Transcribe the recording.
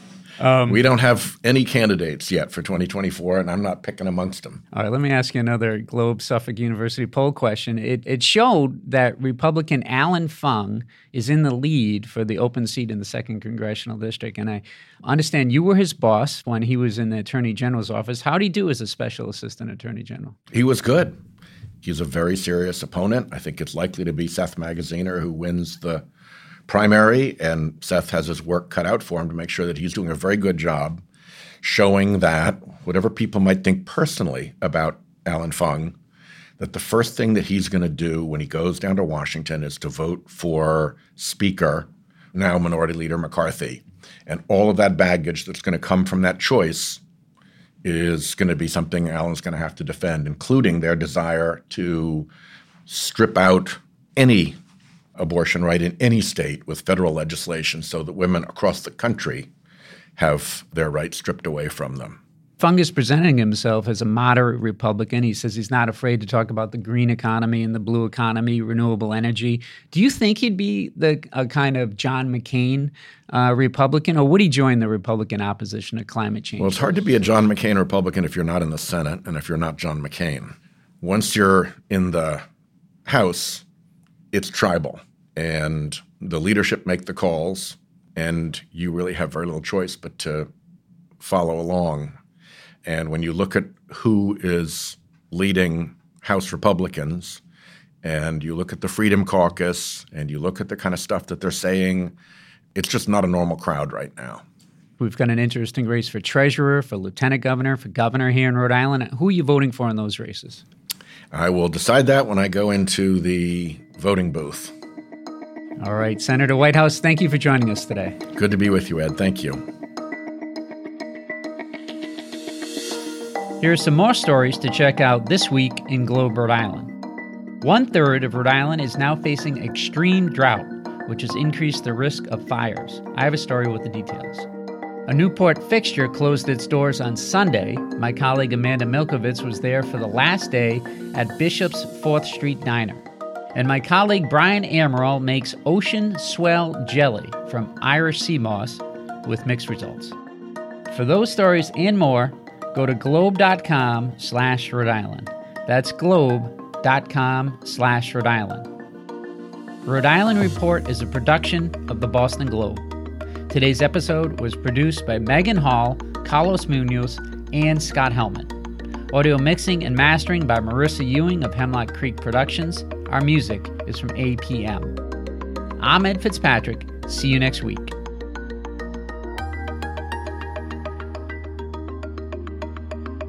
um, we don't have any candidates yet for 2024, and I'm not picking amongst them. All right, let me ask you another Globe Suffolk University poll question. It, it showed that Republican Allan Fung is in the lead for the open seat in the second congressional district. And I understand you were his boss when he was in the Attorney General's office. How did he do as a special assistant Attorney General? He was good. He's a very serious opponent. I think it's likely to be Seth Magaziner who wins the primary, and Seth has his work cut out for him to make sure that he's doing a very good job showing that whatever people might think personally about Allan Fung, that the first thing that he's going to do when he goes down to Washington is to vote for Speaker, now Minority Leader McCarthy. And all of that baggage that's going to come from that choice is going to be something Allan's going to have to defend, including their desire to strip out any abortion right in any state with federal legislation so that women across the country have their rights stripped away from them. Fung is presenting himself as a moderate Republican. He says he's not afraid to talk about the green economy and the blue economy, renewable energy. Do you think he'd be the a kind of John McCain uh, Republican, or would he join the Republican opposition to climate change? Well, it's hard to be a John McCain Republican if you're not in the Senate and if you're not John McCain. Once you're in the House, it's tribal, and the leadership make the calls, and you really have very little choice but to follow along and when you look at who is leading House Republicans, and you look at the Freedom Caucus, and you look at the kind of stuff that they're saying, it's just not a normal crowd right now. We've got an interesting race for treasurer, for lieutenant governor, for governor here in Rhode Island. Who are you voting for in those races? I will decide that when I go into the voting booth. All right, Senator Whitehouse, thank you for joining us today. Good to be with you, Ed. Thank you. Here are some more stories to check out this week in Globe, Rhode Island. One third of Rhode Island is now facing extreme drought, which has increased the risk of fires. I have a story with the details. A Newport fixture closed its doors on Sunday. My colleague Amanda Milkovits was there for the last day at Bishop's 4th Street Diner. And my colleague Brian Amaral makes ocean swell jelly from Irish sea moss with mixed results. For those stories and more, go to globe.com slash Rhode Island. That's globe.com slash Rhode Island. Rhode Island Report is a production of the Boston Globe. Today's episode was produced by Megan Hall, Carlos Munoz, and Scott Helman. Audio mixing and mastering by Marissa Ewing of Hemlock Creek Productions. Our music is from APM. I'm Ed Fitzpatrick. See you next week.